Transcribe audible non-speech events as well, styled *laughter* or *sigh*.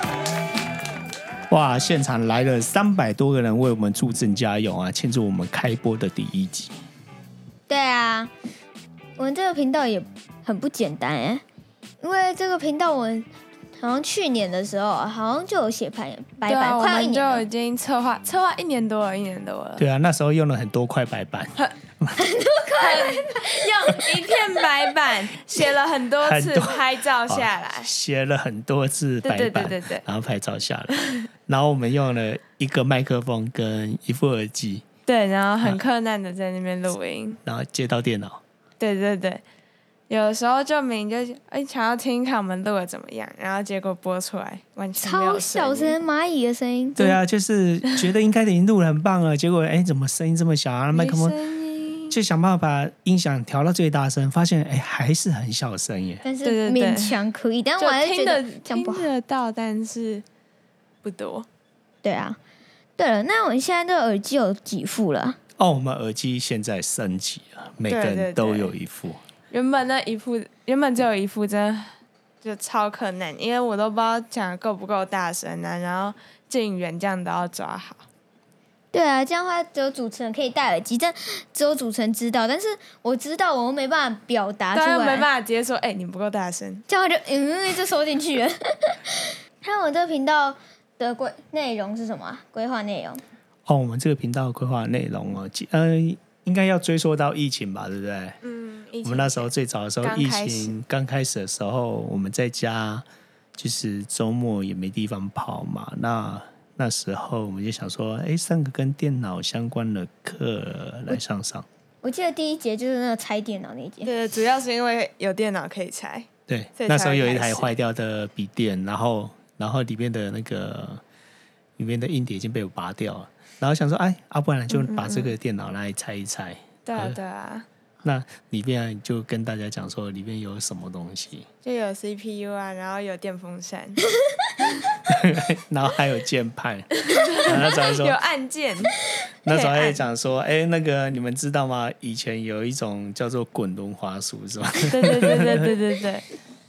哇，现场来了三百多个人为我们助阵加油啊，庆祝我们开播的第一集。对啊，我们这个频道也很不简单哎，因为这个频道我们好像去年的时候好像就有写白白对啊，板，我快要一们年就了已经策划策划一年多了，一年多 *laughs* 了，对啊，那时候用了很多块白 *laughs* 板，用一片白板 *laughs* 写了很多次很多拍照下来，写了很多次白板，对对对对对然后拍照下来，然后我们用了一个麦克风跟一副耳机，对，然后很困难的在那边录音，然后接到电脑。对对对。有的时候就明就哎想要听看我们录的怎么样，然后结果播出来完全没超有小音，声蚂蚁的声音，对啊，就是觉得应该已经录得很棒了，结果哎，怎么声音这么小啊？麦没克风声音，就想办法把音响调到最大声，发现哎还是很小声耶。但是对对对勉强可以，但我就还是觉听得得讲不好听。得到，但是不多。对啊，对了，那我们现在这个耳机有几副了？哦，我们耳机现在升级了，每个对对人对都有一副。原本那一副，原本只有一副，真的就超困难，因为我都不知道讲得够不够大声啊，然后近远这样都要抓好。对啊，这样的话只有主持人可以戴耳机，但只有主持人知道。但是我知道我又没办法表达出当然来，没办法直接说，哎、你不够大声。这样就嗯就收进去了。 *laughs* 那我这频道的规内容是什么、啊？规划内容？哦，我们这个频道的规划内容哦，其呃，应该要追溯到疫情吧，对不对？嗯，我们那时候最早的时候，刚疫开始情刚开始的时候，我们在家，就是周末也没地方跑嘛。那那时候我们就想说，哎，上个跟电脑相关的课来上上。我记得第一节就是那个拆电脑那一节。对，主要是因为有电脑可以拆，对，所以那才时候会有一开台始坏掉的笔电，然后然后里面的那个里面的硬碟已经被我拔掉了，然后想说，哎，啊，不然就把这个电脑拿来拆一拆。对啊对啊，那里面就跟大家讲说里面有什么东西，就有 CPU 啊，然后有电风扇，然后还有键盘，然后那时候 *laughs* 有说，按键，那时候对还按讲说，哎，那个你们知道吗？以前有一种叫做滚轮滑鼠是吧？对对对对对对对，